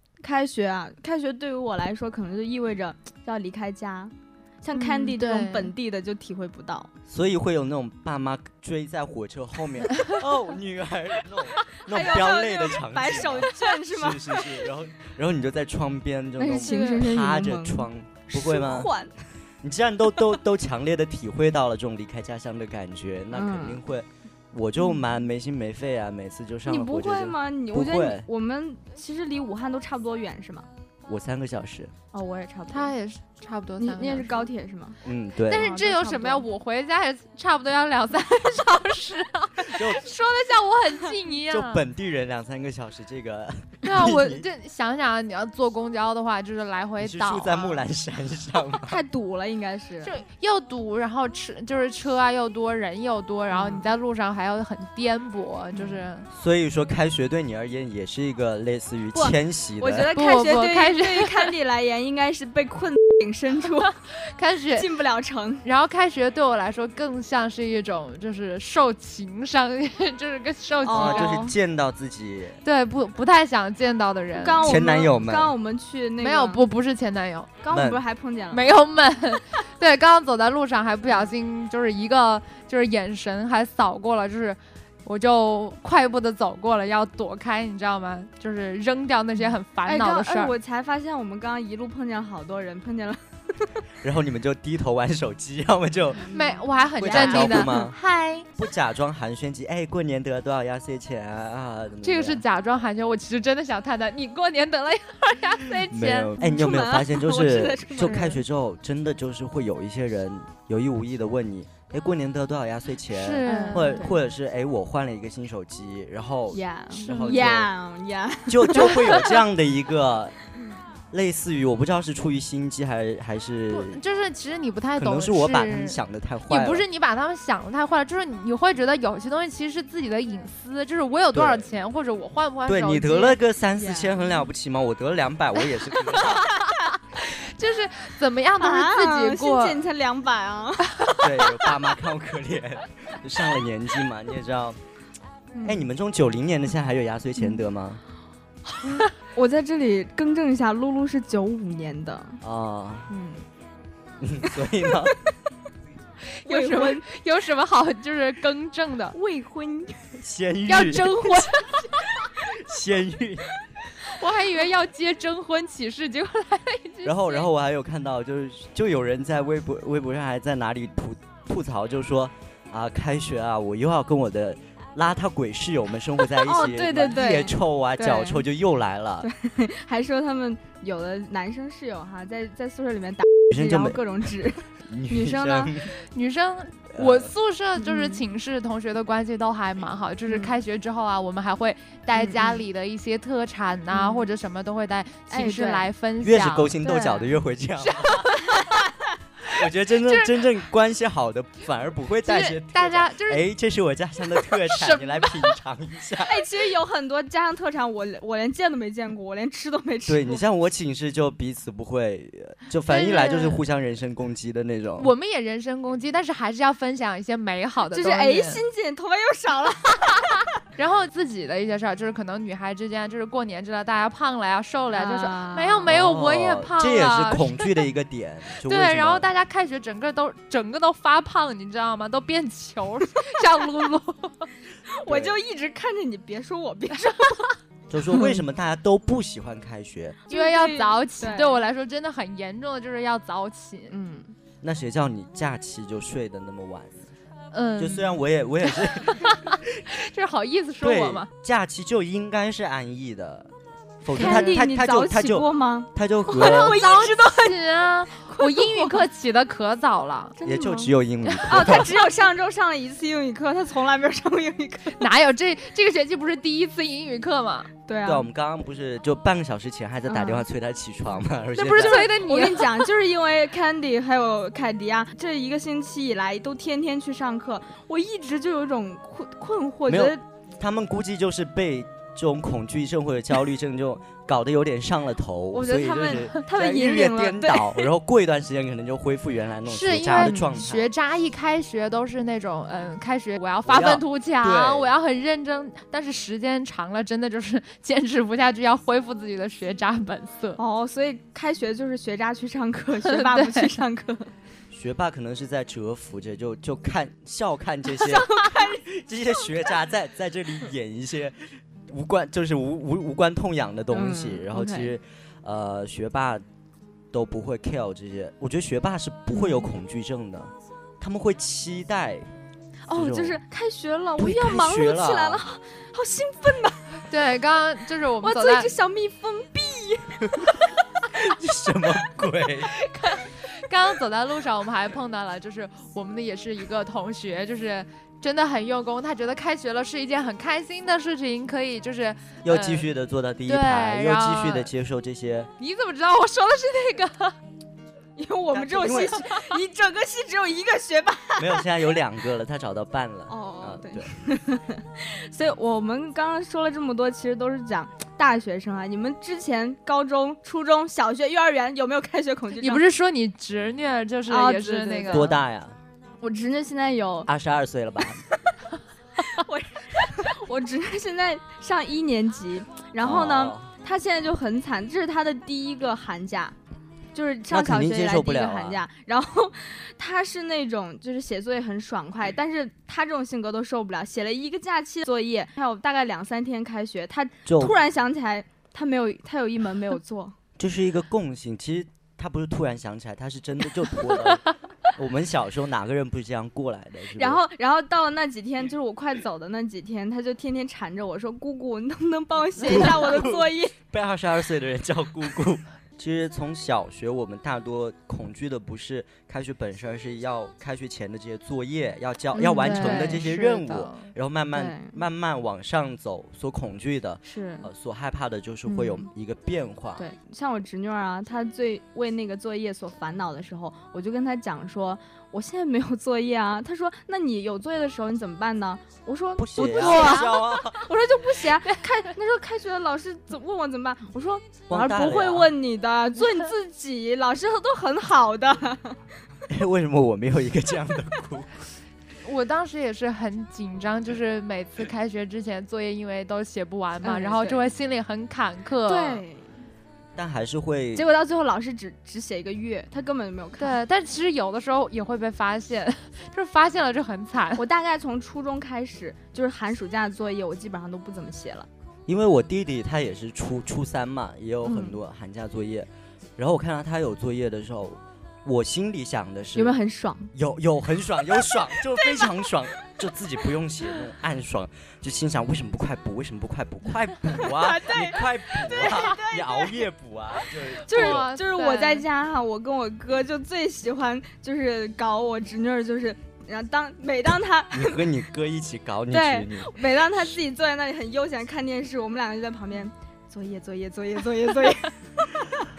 开学啊，开学对于我来说可能就意味着要离开家，像嗯 Candy 这种对本地的就体会不到。所以会有那种爸妈追在火车后面， 哦，女儿那 种那还种有飙还泪有的那场景，种摆手绢是吗？啊是是是，然后然后你就在窗边就那是种情深深雨趴蒙着蒙。 窗，不会吗舒？缓你既然都都都强烈的体会到了这种离开家乡的感觉，那肯嗯定会。我就蛮没心没肺啊，每次就上你了不火车会就吗？你不我觉得会你我们其实离武汉都差不多远是吗？我三个小时，哦，我也差不多。他也是差不多你三个你也是小时高铁 是吗？嗯，对。但是哦这那有差什不么呀？多我回家也差不多要两 三个小时啊， 就说的像我 很近一样。就本地人两三个小时，这个对啊，我地这想想啊，你要坐公交的话，就是来你回是倒、住在啊，木兰山上吗？太堵了，应该是就。又堵，然后车就是车啊又多，人又多，然后你嗯在路上还要很颠簸，就是所以说，开学对你而言也是一个类似于不迁徙的。我觉得不开学不对于开学对于 Candy 来言，应该是被困顶深 处，开学。进不了城。然后开学对我来说更像是一种就是受情伤， 就是跟哦受情啊，伤，就是见到自己对不不太想见到的人。刚我前们男友们刚刚我们去那个嗯没有，不不是前男友，刚我们们不是还碰见了没有闷。 对，刚刚走在路上还不小心，就是一个就是眼神还扫过了，就是我就快步的走过了，要躲开，你知道吗？就是扔掉那些很烦哎，恼刚的事儿。哎，我才发现我们刚刚一路碰见了好多人，碰见了然后你们就低头玩手机，要么就没，我还很会打招镇呼定的。吗？嗨，不假装寒暄几，哎，过年得了多少压岁钱啊？啊怎么这个是怎么假装寒暄，我其实真的想探探你过年得了压岁样没钱。有？哎，你有没有出门啊发现，就 我是是在出门就开学之后，真的就是会有一些人有意无意的问你，哎，过年得了多少压岁钱？是，或者或者是哎，我换了一个新手机，然后呀然后就呀呀， 就就会有这样的一个类似于我不知道是出于心机还还是不就是其实你不太可懂，能是我把他们想的太坏也了，不是你把他们想的太坏了，就是你你会觉得有些东西其实是自己的隐私，就是我有多少对钱，或者我换不换手对机。啊你得了个三四 Yeah 千很了不起吗？我得了两百，我也是可能就是怎么样都是自己过。啊、欣姐你才两百啊！对有爸妈看我可怜，上了年纪嘛，你也知道。哎，你们这种九零年的现在还有压岁钱得吗？我在这里更正一下，露露是九五年的，啊，嗯，所以呢， 有未什么婚有什么好就是更正的？未婚，先孕要征婚， 先孕，我还以为要接征婚启事，结果来了一句。然后然后我还有看到就是就有人在微博微博上还在哪里吐吐槽，就说啊开学啊，我又要跟我的。邋遢鬼室友们生活在一起，哦对对什么对腋臭啊、对脚臭就又来了，还说他们有的男生室友哈，在在宿舍里面打，女生就然后没各 种指，女女生呢女生，呃我宿舍就是嗯寝室同学的关系都还蛮好，就是嗯开学之后啊，我们还会带家里的一些特产呐、嗯或者什么都会带哎寝室对来分享。哎越是勾心斗角的，对越会这样。 我觉得真正真正关系好的，反而不会就带是些特大产。家就是哎，这是我家乡的特什产，你来品尝一下。哎，其实有很多家乡特产我，我连见都没见过，我连吃都没吃 过。对你像我寝室就彼此不会，呃就反正一来就是互相人身攻击的那种。我们也人身攻击，但是还是要分享一些美好的就东是西。哎，欣姐你头发又少了，然后自己的一些事儿，就是可能女孩之间，就是过年知道大家胖了呀、瘦了呀，就是啊没有没有，我也哦胖了。这也是恐惧的一个点。就为什对，然后么大家开学整个都整个都发胖，你知道吗？都变球， 像露 露。我就一直看着你，别说我，别说就说为什么大家都不喜欢开 学？因为要早起，对对我来说真的很严重的就是要早起。嗯，那谁叫你假期就睡得那么晚？嗯，就虽然我也我也 是这好意思说对我吗？假期就应该是安逸的，否则他 Candy，他你他就早他起 就过吗？他就和一直都 起啊，我英语课起的可早了， 真的也就吗只有英语哦，课 他只有上周上了一次英语课，他从来没有上过英语课。哪有这这个学期不是第一次英语课吗？对啊对，我们刚刚不是就半个小时前还在打电话催他起床 嘛？而且嗯那不是在催的我跟你，你啊讲，就是因为 Candy 还有凯迪啊，这一个星期以来都天天去上课，我一直就有一种困困惑，没觉有得他们估计就是被这种恐惧症或者焦虑症这种搞得有点上了头，我觉所得以他就们是他们在引日夜领了颠对倒，然后过一段时间可能就恢复原来那种是学因渣的为状态学。渣一开学都是那种，嗯，开学我要发我要愤图强，对我要很认真，但是时间长了，真的就是 坚持不下去，要恢复自己的学渣本色。哦，所以开学就是学渣去上 课，学霸不去 上课。学霸可能是在蛰伏着，就就看笑看这些 这些学渣在在这里演一些无关就是无无无关痛痒的东西，嗯然后 OK 其实呃学霸都不会 care 这些，我觉得学霸是不会有恐惧症的，他们会期待这哦，种就是开学了，我对又要开忙学碌起来了了，好兴奋！对，刚刚就是我我们要走做一在只小蜜蜂。什么鬼？刚刚走在路上，我们还碰到了，就是我们的也是一个同学，就是真的很用功，他觉得开学了是一件很开心的事情，可以就是呃又继续的坐到第一对排，又继续然后的接受这 些。你怎么知道我说的是那个？因为我们这种因系为，你整个系只有一个学霸。没有，现在有两个了，他找到伴了。哦啊对对，所以我们刚刚说了这么多，其实都是讲大学生啊。你们之前高中、初中小学、幼儿园有没有开学恐惧症？啊你不是说你侄女就是哦也对是对那对个多？大呀？我侄女现在有，二十二岁了吧？我侄女现在上一年级， 然后呢，哦？她现在就很惨，这是她的第一个寒假。就是那上肯小学定以接来受第不一个了啊寒假，然后她是那种就是写作业很爽快，但是她这种性格都受不了，写了一个假期的作业，还有大概两三天开学，她就突然想起来她没有她有一门没 有做，这是一个共性。其实他不是突然想起来，他是真的就拖 了。我们小时候哪个人不是这样过来的？是不是然后，然后到了那几天，就是我快走的那几天，他就天天缠着我说：“姑姑，你能不能帮我写一下我的作业被二十二岁的人叫姑姑。 其实从小学，我们大多恐惧的不是开学本身，而是要开学前的这些作业，要交、要嗯完成的对这些是任务，的然后慢慢对慢慢往上走，所恐惧的？”，是呃，所害怕的就是会有嗯一个变化。对，像我侄女儿啊，她最为那个作业所烦恼的时候，我就跟她讲说：“我现在没有作业啊。”她说：“那你有作业的时候你怎么办呢？”我说：“不我写啊不写啊不 交啊，我说就不写啊。开那时候开学了，老师怎问我怎么办？我说老完师蛋不了会呀。问你的，做你自己，老师都很好的。 为什么我没有一个这样 的姑姑？我当时也是很紧张，就是每次开学之前作业因为都写不完嘛，嗯然后对就会心里很坎坷。对。”但还是会结果到最后，老师只只写一个月，他根本就没有看。对，但其实有的时候也会被发现，就是发现了就很惨。我大概从初中开始，就是寒暑假的作业，我基本上都不怎么写了。因为我弟弟他也是初初三嘛，也有嗯很多寒假作业。然后我看到他有作业的时候，我心里想的是有没有很爽？有有很爽，有爽就非常爽，就自己不用写那种暗爽，就心想为什么不快补？为什么不快补？快补 啊！你快补啊！你熬夜补啊！就是 就是哇就是塞我在家哈、我跟我哥就最喜欢就是搞我侄女儿，就是然后当每当他你和你哥一起搞你对侄女， 每当他自己坐在那里很悠闲看电视，我们两个就在旁边作业作业作业作业作 业。